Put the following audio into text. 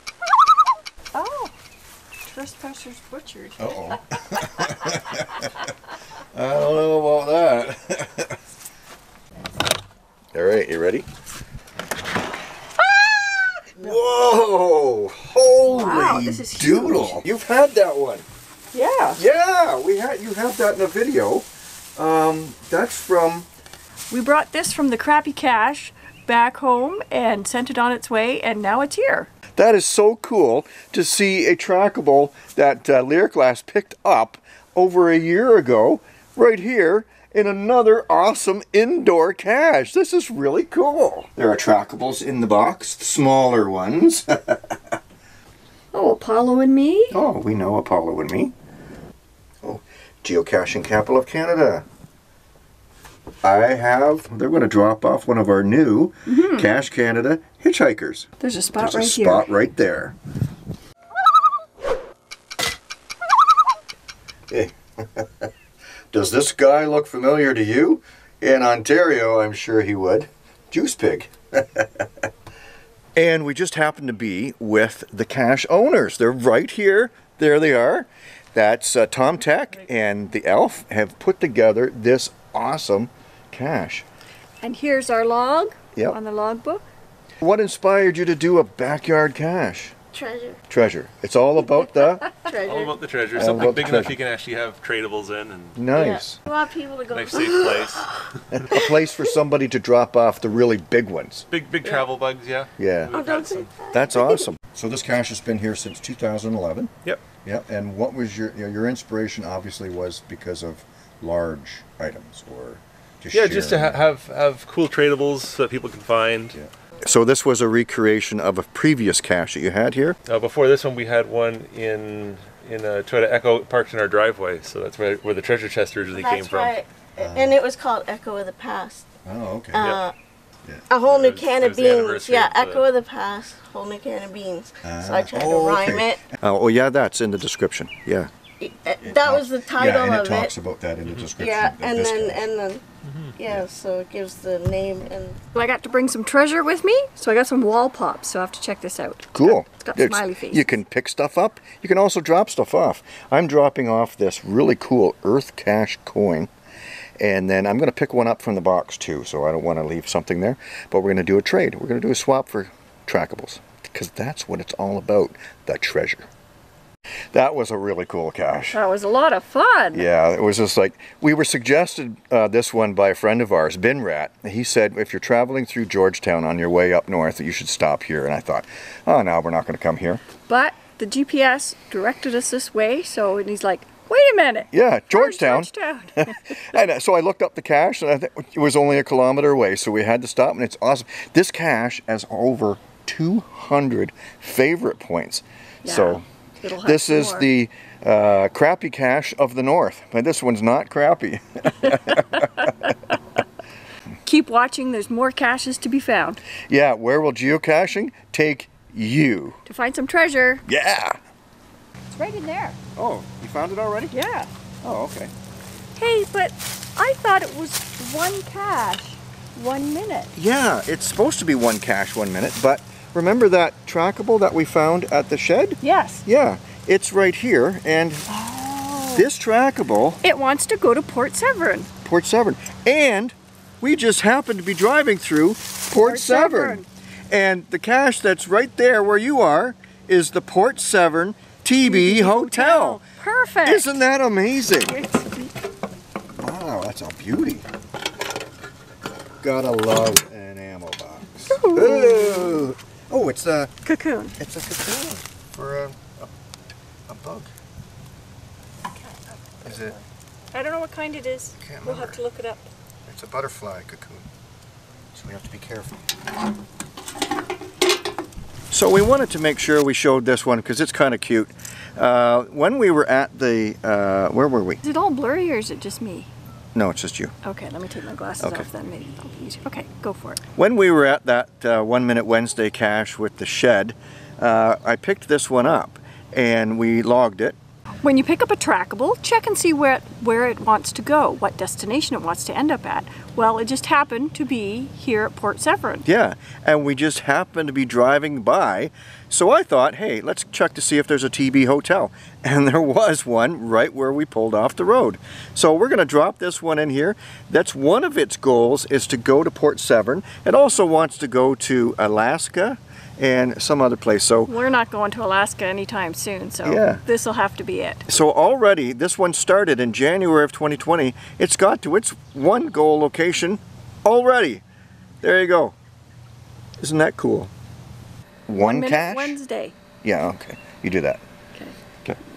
Oh. Trespassers butchered. Uh-oh. I don't know about that. All right, you ready? Wow, this is doodle! huge. You've had that one. Yeah. Yeah, we had you have that in a video. Um, that's from We brought this from the crappy cache back home and sent it on its way, and now it's here. That is so cool to see a trackable that uh, Lyriclass picked up over a year ago, right here in another awesome indoor cache. This is really cool. There are trackables in the box, smaller ones. Apollo and me? oh, we know Apollo and me. Oh, geocaching capital of Canada. I have, they're going to drop off one of our new mm-hmm. Cache Canada hitchhikers. There's a spot right here. There's right a spot right there. Hey. Eh. Does this guy look familiar to you? In Ontario, I'm sure he would. Juice Pig. and we just happen to be with the cache owners. They're right here. There they are. That's uh, Tom Tech and the Elf have put together this awesome cache. And here's our log Yep. on the logbook. What inspired you to do a backyard cache? Treasure. Treasure. It's all about the Treasure. All about the treasure. All Something about the big enough you can actually have tradables in and nice. We want people to go. nice safe place. a place for somebody to drop off the really big ones. Big big travel bugs, yeah. Yeah. Oh, We've don't say that. That's awesome. So this cache has been here since 2011. Yep. Yeah. And what was your you know, your inspiration? Obviously, was because of large items or just Yeah, just to ha- have have cool tradables so that people can find. Yeah. So this was a recreation of a previous cache that you had here. Uh, before this one, we had one in in uh, Toyota Echo parked in our driveway, so that's where, where the treasure chest originally came That's from. right. and it was called Echo of the Past. Oh, okay. Uh, Yeah. A whole new It was- can it of was the beans. anniversary Yeah, of the- Echo of the Past, whole new can of beans. so I Ah. tried Oh, to rhyme okay. it. Oh, oh, yeah, that's in the description. Yeah. Uh, That was the title yeah, and it of talks it. about that in the description. Yeah, and then cache. and then yeah, so it gives the name and I got to bring some treasure with me, so I got some wall pops, so I have to check this out. Cool. It's got It's- smiley faces. You can pick stuff up. You can also drop stuff off. I'm dropping off this really cool EarthCache coin. And then I'm going to pick one up from the box too, so I don't want to leave something there. But we're going to do a trade. We're going to do a swap for trackables. Because that's what it's all about the treasure. That was a really cool cache. That was a lot of fun. Yeah, it was just like we were suggested uh, this one by a friend of ours, Bin Rat. He said if you're traveling through Georgetown on your way up north, that you should stop here. And I thought, oh no, we're not going to come here. But the GPS directed us this way, so and he's like, wait a minute. Yeah, Georgetown. Georgetown. and uh, so I looked up the cache, and I think it was only a kilometer away. So we had to stop, and it's awesome. This cache has over 200 favorite points. So It'll have this is more. the uh, crappy cache of the north, but this one's not crappy. Keep watching, there's more caches to be found. yeah, where will geocaching take you? To find some treasure. Yeah. It's right in there. Oh, you found it already? Yeah. Oh, okay. Hey, but I thought it was one cache, one minute. Yeah, it's supposed to be one cache one minute, but remember that trackable that we found at the shed? Yes. Yeah, it's right here, and Oh. this trackable, It wants to go to Port Severn. Port Severn, and we just happened to be driving through Port, Port Severn. Severn. And the cache that's right there where you are is the Port Severn TB Hotel. Perfect. Isn't that amazing? Wow, that's a beauty. Gotta love an ammo box. Ooh. Oh, it's a cocoon. it's a cocoon for a, a, a bug. Is it? I don't know what kind it is. Can't We'll have to look it up. It's a butterfly cocoon. So we have to be careful. So we wanted to make sure we showed this one because it's kind of cute. Uh, when we were at the, uh, where were we? Is it all blurry or is it just me? No, it's just you. Okay, let me take my glasses Okay. off then. Maybe that'll be easier. Okay, go for it. When we were at that uh, One Minute Wednesday cache with the shed, uh, I picked this one up and we logged it. When you pick up a trackable, check and see where where it wants to go, what destination it wants to end up at. Well, it just happened to be here at Port Severn. Yeah, and we just happened to be driving by, so I thought, hey, let's check to see if there's a TB hotel. And there was one right where we pulled off the road. So we're going to drop this one in here. That's one of its goals is to go to Port Severn. It also wants to go to Alaska and some other place. So We're not going to Alaska anytime soon, so Yeah. this will have to be it. So already, this one started in January of 2020. It's got to its one goal location already. There you go. Isn't that cool? One Minute cache? Wednesday. Yeah, okay. You do that. Okay. Okay.